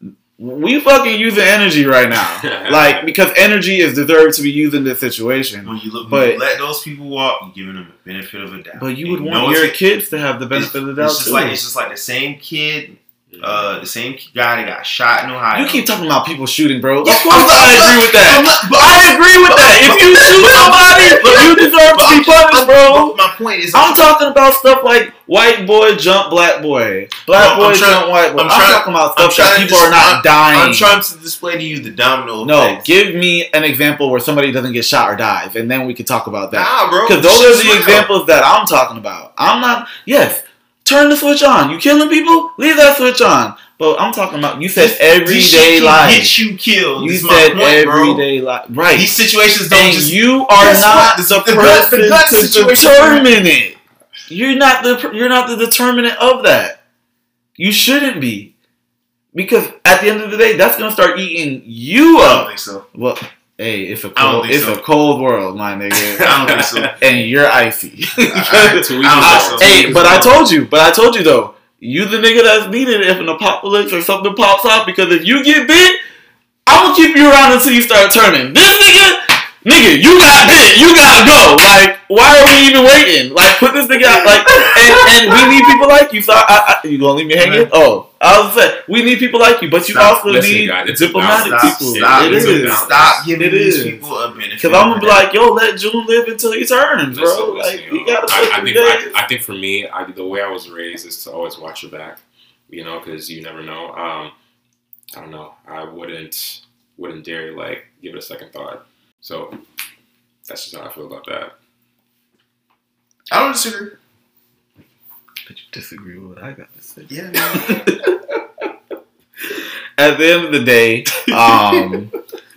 We fucking using energy right now, like because energy is deserved to be used in this situation. When you look, But- when you let those people walk, you're giving them the benefit of a doubt. But you And would know want your kids to have the benefit of the doubt It's just too. like it's just like the same kid, uh, the same guy that got shot in Ohio. You keep talking about people shooting, bro. Of course, I'm I agree with that. I'm not- but- I agree with that. If you shoot somebody, but- you deserve to be punished, bro. My point is, I'm talking about stuff like white boy jump black boy, black boy trying- jump white boy. I'm, I'm talking about stuff that trying people are dis- not dying. I'm trying to display to you the domino. no, give me an example where somebody doesn't get shot or dies, and then we can talk about that. Nah, bro. Because those are the examples that I'm talking about. I'm not. Yes, turn the switch on. You killing people? Leave that switch on. But I'm talking about. You said This- this everyday can life. Get you killed. You said point, everyday life, right? These situations don't and just. you are not what? the, The gut- the gut to determine it. You're not the you're not the determinant of that. You shouldn't be, because at the end of the day, that's gonna start eating you I don't up. think so. Well, hey, it's a cold it's so. a cold world, my nigga, I don't think so. and you're icy. I- I I- so. hey, but I told you, but I told you though, you the nigga that's needed if an apocalypse or something pops off. Because if you get bit, I'm gonna keep you around until you start turning. This nigga, nigga, you got bit, you gotta go. Like, why are we even waiting? Like, put this nigga out. Like, and, and we need people like you. So, I, I, you gonna leave me hanging? Oh, I was saying we need people like you, but you Stop. also Listen, need guys, it's diplomatic about- Stop, people. stop, it It's is. about- stop giving It these is. people a benefit. Because I'm gonna be like, yo, let June live until he turns, bro. Listen, like, listen, you gotta I, put I some think. I, I think for me, I, the way I was raised is to always watch your back. You know, because you never know. Um, I don't know. I wouldn't wouldn't dare like give it a second thought. So that's just how I feel about that. I don't disagree. But you disagree with what I got to say. Yeah, man. At the end of the day, um,